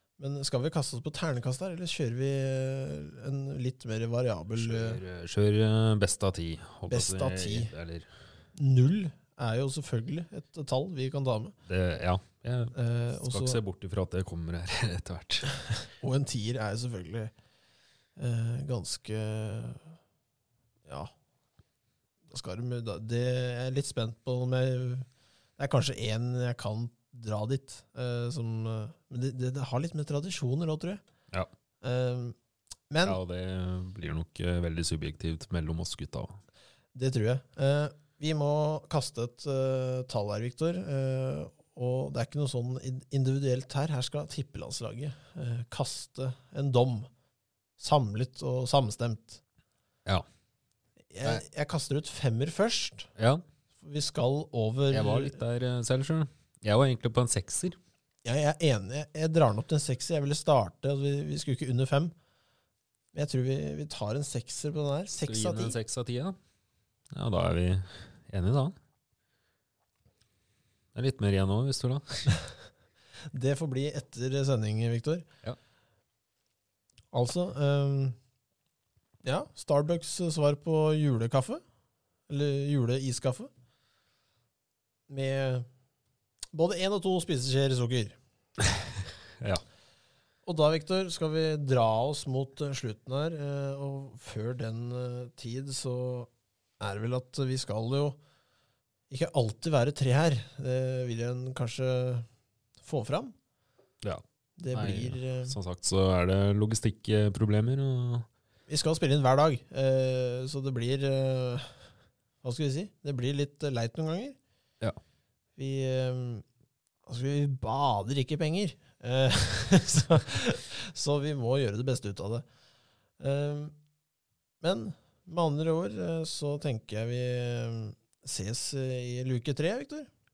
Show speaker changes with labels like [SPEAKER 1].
[SPEAKER 1] Men skal vi kaste oss på ternekast her, eller kjører vi eh, en litt mer variabel eh,
[SPEAKER 2] Kjør, øh, kjør øh, best av ti. holdt jeg
[SPEAKER 1] Best
[SPEAKER 2] på å
[SPEAKER 1] av
[SPEAKER 2] si.
[SPEAKER 1] ti.
[SPEAKER 2] Eller
[SPEAKER 1] Null er jo selvfølgelig et tall vi kan ta med.
[SPEAKER 2] det, Ja. Jeg
[SPEAKER 1] Eh,
[SPEAKER 2] skal
[SPEAKER 1] også,
[SPEAKER 2] ikke se bort ifra at det kommer her etter hvert.
[SPEAKER 1] og en tier er jo selvfølgelig eh, ganske Ja. Da skal de, da, det jeg er litt spent på om jeg Det er kanskje én jeg kan dra dit. Eh, som, eh, men det, det, det har litt med tradisjoner òg, tror jeg.
[SPEAKER 2] Ja.
[SPEAKER 1] Eh, men
[SPEAKER 2] Ja, og det blir nok øh, veldig subjektivt mellom oss gutta.
[SPEAKER 1] det tror jeg. Eh, vi må kaste et eh, tall her, Viktor. Eh, og det er ikke noe sånn in- individuelt her. Her skal tippelandslaget eh, kaste en dom. Samlet og samstemt.
[SPEAKER 2] Ja.
[SPEAKER 1] Jeg, jeg kaster ut femmer først.
[SPEAKER 2] Ja,
[SPEAKER 1] Vi skal over
[SPEAKER 2] jeg var litt der øh, selv, sjøl. Jeg var egentlig på en sekser.
[SPEAKER 1] Ja, jeg er enig. Jeg drar den opp til en sekser. Jeg ville starte altså, vi, vi skulle ikke under fem. Men jeg tror vi, vi tar en sekser på den her.
[SPEAKER 2] Skal vi
[SPEAKER 1] Seks
[SPEAKER 2] gi
[SPEAKER 1] av
[SPEAKER 2] den en
[SPEAKER 1] ti.
[SPEAKER 2] Seks av ti, ja. Ja, da er vi enige, da. Det er litt mer igjen nå, hvis du vil ha.
[SPEAKER 1] Det får bli etter sending, Viktor.
[SPEAKER 2] Ja.
[SPEAKER 1] Altså ehm, Ja, Starbucks svar på julekaffe. Eller juleiskaffe. Med både én og to spiseskjeer sukker.
[SPEAKER 2] Ja.
[SPEAKER 1] Og da, Viktor, skal vi dra oss mot eh, slutten her. eh, Og før den eh, tid så er det vel at vi skal jo ikke alltid være tre her. Det vil en kanskje få fram.
[SPEAKER 2] Ja.
[SPEAKER 1] Det
[SPEAKER 2] Nei,
[SPEAKER 1] blir eh,
[SPEAKER 2] Som sagt så er det logistikkproblemer. og
[SPEAKER 1] Vi skal spille inn hver dag, eh, så det blir eh, Hva skal vi si? Det blir litt eh, leit noen ganger.
[SPEAKER 2] Ja.
[SPEAKER 1] Vi, eh, altså, vi bader ikke i penger, eh, så, så vi må gjøre det beste ut av det. Eh, Men med andre ord eh, så tenker jeg vi eh, ses eh, i luke tre, Viktor.